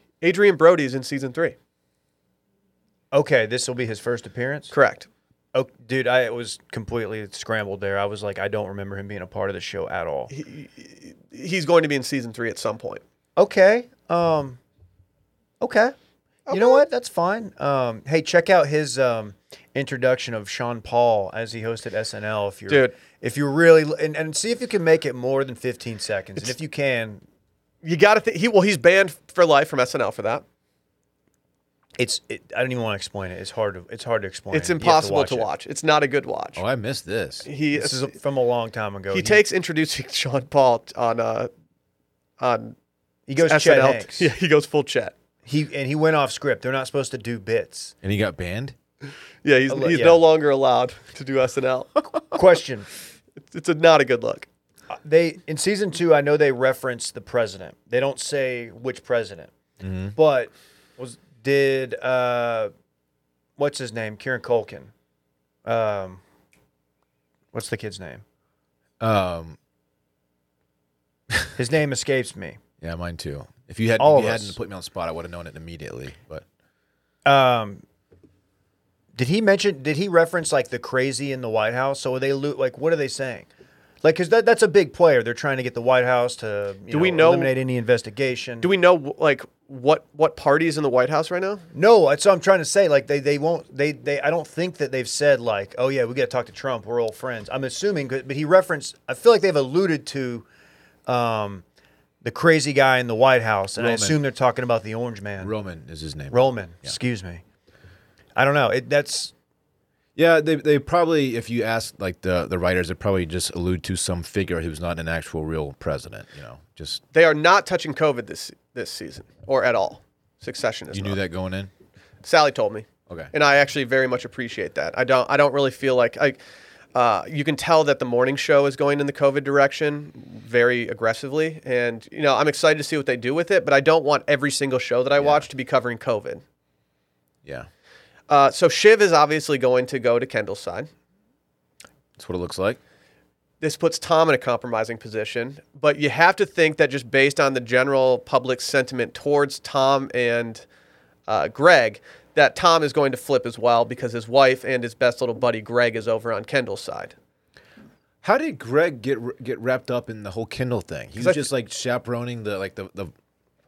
Adrian Brody is in season three. Okay, this will be his first appearance. Correct. Oh, dude, I was completely scrambled there. I was like, I don't remember him being a part of the show at all. He's going to be in season three at some point. Okay. Um. Okay. You know what? That's fine. Um, hey, check out his um, introduction of Sean Paul as he hosted SNL. If you're, Dude. if you're really, and, and see if you can make it more than 15 seconds. And if you can, You got to think. He well, he's banned for life from SNL for that. it's. It, I don't even want to explain it. It's hard to. It's hard to explain. It's it. You have impossible to it. watch. It's not a good watch. Oh, I missed this. He This is from a long time ago. he takes introducing Sean Paul t- on uh on He goes SNL. Chet Hanks. Yeah, he goes full chat. He and he went off script. They're not supposed to do bits. And he got banned. Yeah, he's li- he's yeah. no longer allowed to do SNL. Question: it's a, not a good look. They in season two, I know they reference the president. They don't say which president, Mm-hmm. but was did uh, what's his name? Kieran Culkin. Um, what's the kid's name? Um. His name escapes me. Yeah, mine too. If you had All if you of hadn't us. put me on the spot, I would have known it immediately. But Um, did he mention? Did he reference like the crazy in the White House? So are they lo- like what are they saying? Like, cause that, that's a big player. They're trying to get the White House to you Do we know- eliminate any investigation. Do we know wh- like what what party is in the White House right now? No, that's what I'm trying to say. Like they, they won't. They, they. I don't think that they've said like, oh yeah, we got to talk to Trump. We're old friends. I'm assuming, 'cause- but he referenced. I feel like they've alluded to, um, the crazy guy in the White House, and Roman. I assume they're talking about the Orange Man, Roman is his name. Roman. Excuse me. I don't know. It, that's Yeah, they they probably if you ask like the the writers, they probably just allude to some figure who's not an actual real president. You know, just They are not touching COVID this this season or at all. Succession is you not. knew that going in. Sally told me. Okay. And I actually very much appreciate that. I don't I don't really feel like I Uh, you can tell that the morning show is going in the COVID direction very aggressively, and you know I'm excited to see what they do with it. But I don't want every single show that I watch to be covering COVID. Yeah, Uh, so Shiv is obviously going to go to Kendall's side. that's what it looks like. this puts Tom in a compromising position, but you have to think that just based on the general public sentiment towards Tom and uh, Greg, that Tom is going to flip as well because his wife and his best little buddy Greg is over on Kendall's side. How did Greg get get wrapped up in the whole Kindle thing? He was I- just like chaperoning the like the the.